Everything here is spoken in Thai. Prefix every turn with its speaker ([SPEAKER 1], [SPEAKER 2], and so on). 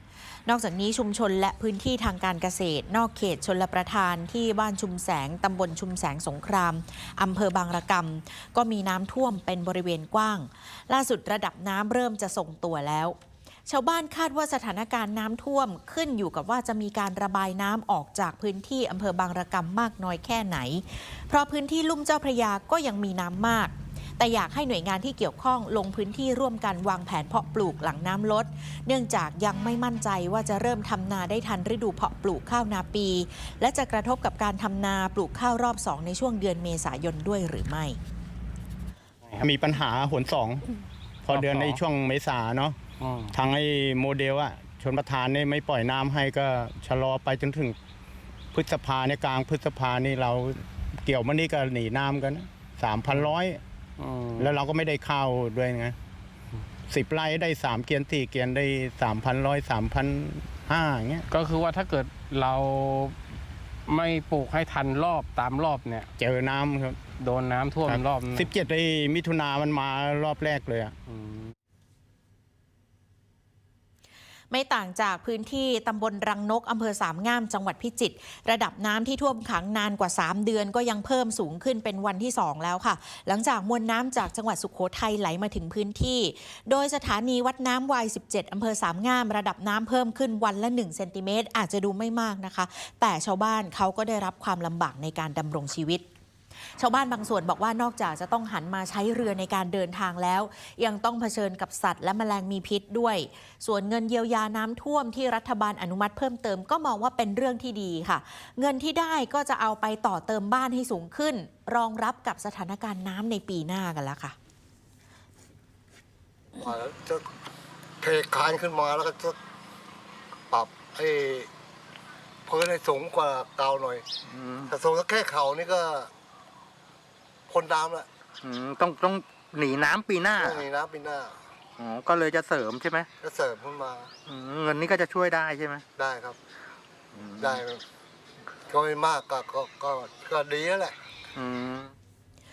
[SPEAKER 1] นอกจากนี้ชุมชนและพื้นที่ทางการเกษตร นอกเขตชนลประทานที่บ้านชุมแสงตำบลชุมแสงสงครามอำเภอบางระกำก็มีน้ำท่วมเป็นบริเวณกว้าง ล่าสุดระดับน้ำเริ่มจะส่งตัวแล้วชาวบ้านคาดว่าสถานการณ์น้ำท่วมขึ้นอยู่กับว่าจะมีการระบายน้ำออกจากพื้นที่อำเภอบางระกำมากน้อยแค่ไหน เพราะพื้นที่ลุ่มเจ้าพระยาก็ยังมีน้ำมาก แต่อยากให้หน่วยงานที่เกี่ยวข้องลงพื้นที่ร่วมกันวางแผนเพาะปลูกหลังน้ำลด เนื่องจากยังไม่มั่นใจว่าจะเริ่มทำนาได้ทันฤดูเพาะปลูกข้าวนาปี และจะกระทบกับการทำนาปลูกข้าวรอบสองในช่วงเดือนเมษายนด้วยหรือไม่
[SPEAKER 2] มีปัญหาหนสองพอเดือนในช่วงเมษาเนาะ
[SPEAKER 3] อืม
[SPEAKER 2] ทางไอ้โมเดลอะชนประธานเนี่ยไม่ปล่อยน้ำให้ก็ชะลอไปจนถึงพฤษภาในยกลางพฤษภานี่เราเกี่ยวมันนี่ก็หนีน้ำกันสามพันร้อย
[SPEAKER 3] อืม
[SPEAKER 2] แล้วเราก็ไม่ได้ข้าวด้วยไงสิบไร่ได้สามเกียนสี่เกียนได้สามพันร้อยสามพันห้าอย่างเงี้ย
[SPEAKER 3] ก็คือว่าถ้าเกิดเราไม่ปลูกให้ทันรอบตามรอบเนี่ย
[SPEAKER 2] เจอน้ำครับ
[SPEAKER 3] โดนน้ำท่วมรอบนึง
[SPEAKER 2] สิบเจ็ดไอ้มิถุนามันมารอบแรกเลยอะ
[SPEAKER 3] อืม
[SPEAKER 1] ไม่ต่างจากพื้นที่ตำบลรังนกอำเภอสามงามจังหวัดพิจิตรระดับน้ำที่ท่วมขังนานกว่า 3 เดือนก็ยังเพิ่มสูงขึ้นเป็นวันที่ 2 แล้วค่ะ หลังจากมวลน้ำจากจังหวัดสุขโขทัยไหลมาถึงพื้นที่ โดยสถานีวัดน้ำวาย 17อำเภอสามงาม ระดับน้ำเพิ่มขึ้นวันละ1เซนติเมตรอาจจะดูไม่มากนะคะ แต่ชาวบ้านเขาก็ได้รับความลำบากในการดำรงชีวิต ชาวบ้านบางส่วนบอกว่านอกจากจะต้องหันมาใช้เรือในการเดินทางแล้ว ยังต้องเผชิญกับสัตว์และแมลงมีพิษด้วย ส่วนเงินเยียวยาน้ำท่วมที่รัฐบาลอนุมัติเพิ่มเติมก็มองว่าเป็นเรื่องที่ดีค่ะ เงินที่ได้ก็จะเอาไปต่อเติมบ้านให้สูงขึ้น รองรับกับสถานการณ์น้ำในปีหน้ากันแล้วค่ะ
[SPEAKER 4] มาแล้วจะเทคานขึ้นมาแล้วก็จะปรับไอ้พื้นให้สูงกว่าเก่าหน่อยแต่สูงสักแค่เข่านี่ก็ พ้นน้ำแล้ว
[SPEAKER 5] อืมต้องต้องหนีน้ำปีหน้า
[SPEAKER 4] ต้องมีน้ำปีหน้า
[SPEAKER 5] อ๋อก็เลยจะเสริมใช่ไหม
[SPEAKER 4] ก็เสริมขึ้นมา
[SPEAKER 5] อืมเงินนี่ก็จะช่วยได้ใช่ไหม
[SPEAKER 4] ได้ครับได้ก็ไม่มากก็ก็ก็ก็ดีแล้วแหละ
[SPEAKER 5] อืม